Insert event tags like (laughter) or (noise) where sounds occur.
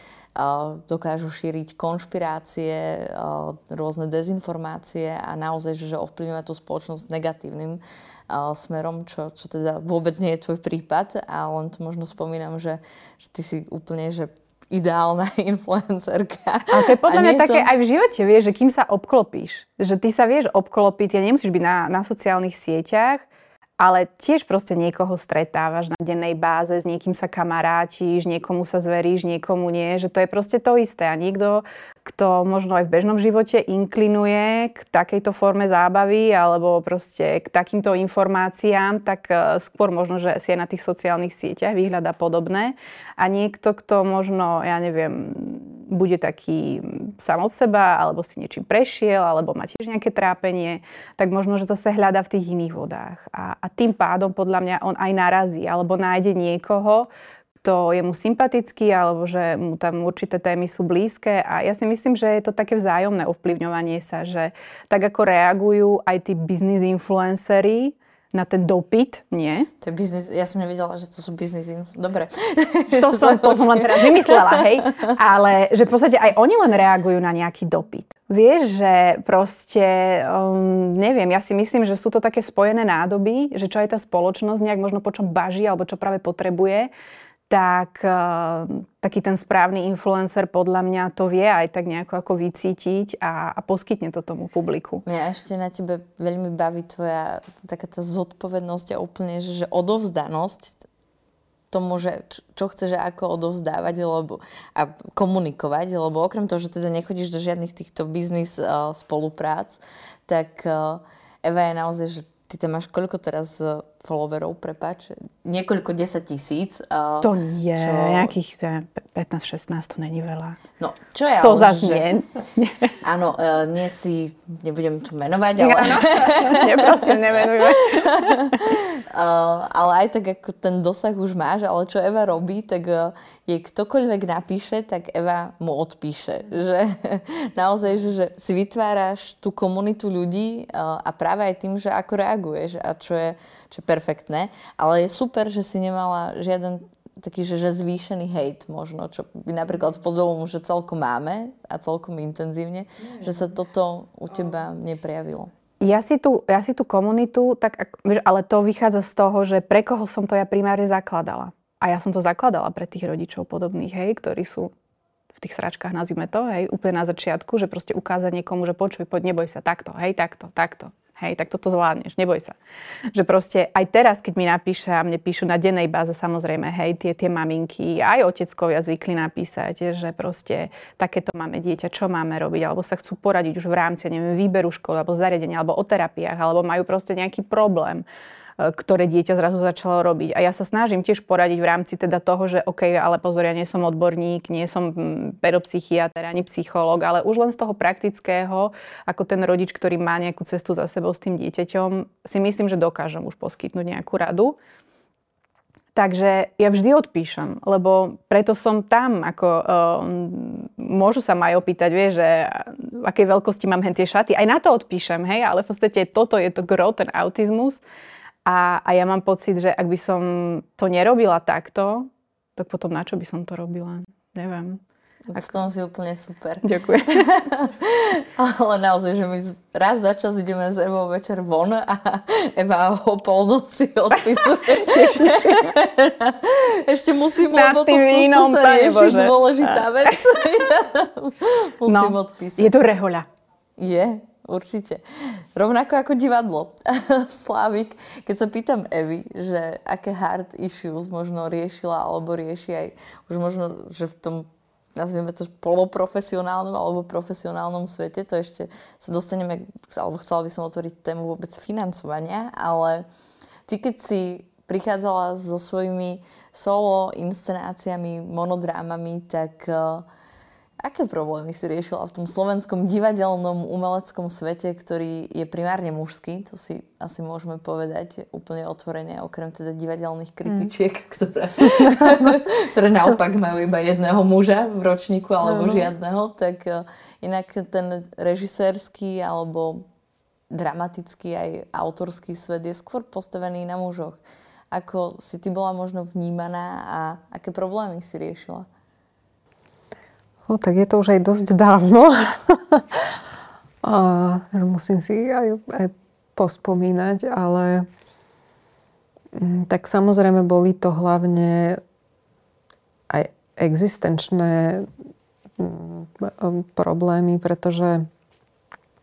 dokážu šíriť konšpirácie, rôzne dezinformácie a naozaj, že ovplyvňuje tú spoločnosť negatívnym smerom, čo, čo teda vôbec nie je tvoj prípad a len to možno spomínam, že, že ty si úplne, že ideálna (laughs) influencerka. A to je podľa mňa také to... aj v živote, vieš, že kým sa obklopíš, že ty sa vieš obklopiť, ja nemusíš byť na, na sociálnych sieťach, ale tiež proste niekoho stretávaš na dennej báze, s niekým sa kamarátiš, niekomu sa zveríš, niekomu nie, že to je proste to isté. A niekto, kto možno aj v bežnom živote inklinuje k takejto forme zábavy alebo proste k takýmto informáciám, tak e, skôr možno, že si aj na tých sociálnych sieťach vyhľada podobné. A niekto, kto možno, ja neviem, bude taký sám od seba, alebo si niečím prešiel, alebo má tiež nejaké trápenie, tak možno, že zase hľada v tých iných vodách. A, a tým pádom podľa mňa on aj narazí, alebo nájde niekoho, kto je mu sympatický, alebo že mu tam určité témy sú blízke. A ja si myslím, že je to také vzájomné ovplyvňovanie sa, že tak ako reagujú aj tí business influencery, na ten dopyt, nie? To je biznis, ja som nevedela, že to sú biznis Dobre. (laughs) To som, to som len teraz (laughs) vymyslela, hej. Ale že v podstate aj oni len reagujú na nejaký dopyt. Vieš, že proste, um, neviem, ja si myslím, že sú to také spojené nádoby, že čo aj tá spoločnosť nejak možno po čom baží alebo čo práve potrebuje tak uh, taký ten správny influencer podľa mňa to vie aj tak nejako ako vycítiť a, a poskytne to tomu publiku. Mňa ešte na tebe veľmi baví tvoja taká tá zodpovednosť a úplne, že, že odovzdanosť tomu, že čo chceš ako odovzdávať lebo, a komunikovať, lebo okrem toho, že teda nechodíš do žiadnych týchto biznis uh, spoluprác, tak uh, Eva je naozaj, že ty tam máš koľko teraz followerov, prepač, niekoľko desať tisíc. Uh, to nie, čo... nejakých 15-16 to není veľa. No, čo je To zase že... nie. (laughs) Áno, uh, nie si, nebudem tu menovať, ale... Áno, (laughs) nemenujme. uh, (laughs) ale aj tak, ako ten dosah už máš, ale čo Eva robí, tak uh, jej ktokoľvek napíše, tak Eva mu odpíše. Že naozaj, že, že si vytváraš tú komunitu ľudí uh, a práve aj tým, že ako reaguješ a čo je čo je perfektné. Ale je super, že si nemala žiaden taký, že, že zvýšený hejt možno, čo by napríklad v Podolomu, že celkom máme a celkom intenzívne, Nie, že sa toto u teba neprejavilo. Ja si, tú, ja si tú komunitu, tak, ale to vychádza z toho, že pre koho som to ja primárne zakladala. A ja som to zakladala pre tých rodičov podobných, hej, ktorí sú v tých sračkách, nazvime to, hej, úplne na začiatku, že proste ukázať niekomu, že počuj, poď, neboj sa, takto, hej, takto, takto. Hej, tak toto zvládneš, neboj sa. Že proste aj teraz, keď mi napíše a mne píšu na dennej báze samozrejme, hej, tie, tie maminky, aj oteckovia zvykli napísať, že proste takéto máme dieťa, čo máme robiť, alebo sa chcú poradiť už v rámci, neviem, výberu školy, alebo zariadenia, alebo o terapiách, alebo majú proste nejaký problém ktoré dieťa zrazu začalo robiť. A ja sa snažím tiež poradiť v rámci teda toho, že OK, ale pozor, ja nie som odborník, nie som pedopsychiatr ani psychológ, ale už len z toho praktického, ako ten rodič, ktorý má nejakú cestu za sebou s tým dieťaťom, si myslím, že dokážem už poskytnúť nejakú radu. Takže ja vždy odpíšem, lebo preto som tam, ako um, môžu sa ma aj opýtať, vieš, že v akej veľkosti mám hen tie šaty. Aj na to odpíšem, hej, ale v podstate toto je to gro, ten autizmus. A, a ja mám pocit, že ak by som to nerobila takto, tak potom na čo by som to robila? Neviem. V tom si úplne super. Ďakujem. (laughs) Ale naozaj, že my raz za čas ideme s Evou večer von a Eva o polnoci odpisuje. (laughs) Ešte musím, Na lebo to vínom, sa rieši dôležitá (laughs) vec. musím no, odpísať. Je to rehoľa. Je. Určite. Rovnako ako divadlo. (laughs) Slávik, keď sa pýtam Evy, že aké hard issues možno riešila alebo rieši aj už možno, že v tom nazvieme to poloprofesionálnom alebo profesionálnom svete, to ešte sa dostaneme, alebo chcela by som otvoriť tému vôbec financovania, ale ty keď si prichádzala so svojimi solo inscenáciami, monodrámami, tak uh, Aké problémy si riešila v tom slovenskom divadelnom umeleckom svete, ktorý je primárne mužský, to si asi môžeme povedať úplne otvorene, okrem teda divadelných kritičiek, mm. (laughs) ktoré, (laughs) ktoré naopak majú iba jedného muža v ročníku alebo no. žiadneho, tak e, inak ten režisérsky alebo dramatický aj autorský svet je skôr postavený na mužoch. Ako si ty bola možno vnímaná a aké problémy si riešila? No tak je to už aj dosť dávno. (laughs) a musím si aj, aj pospomínať, ale mm, tak samozrejme boli to hlavne aj existenčné mm, problémy, pretože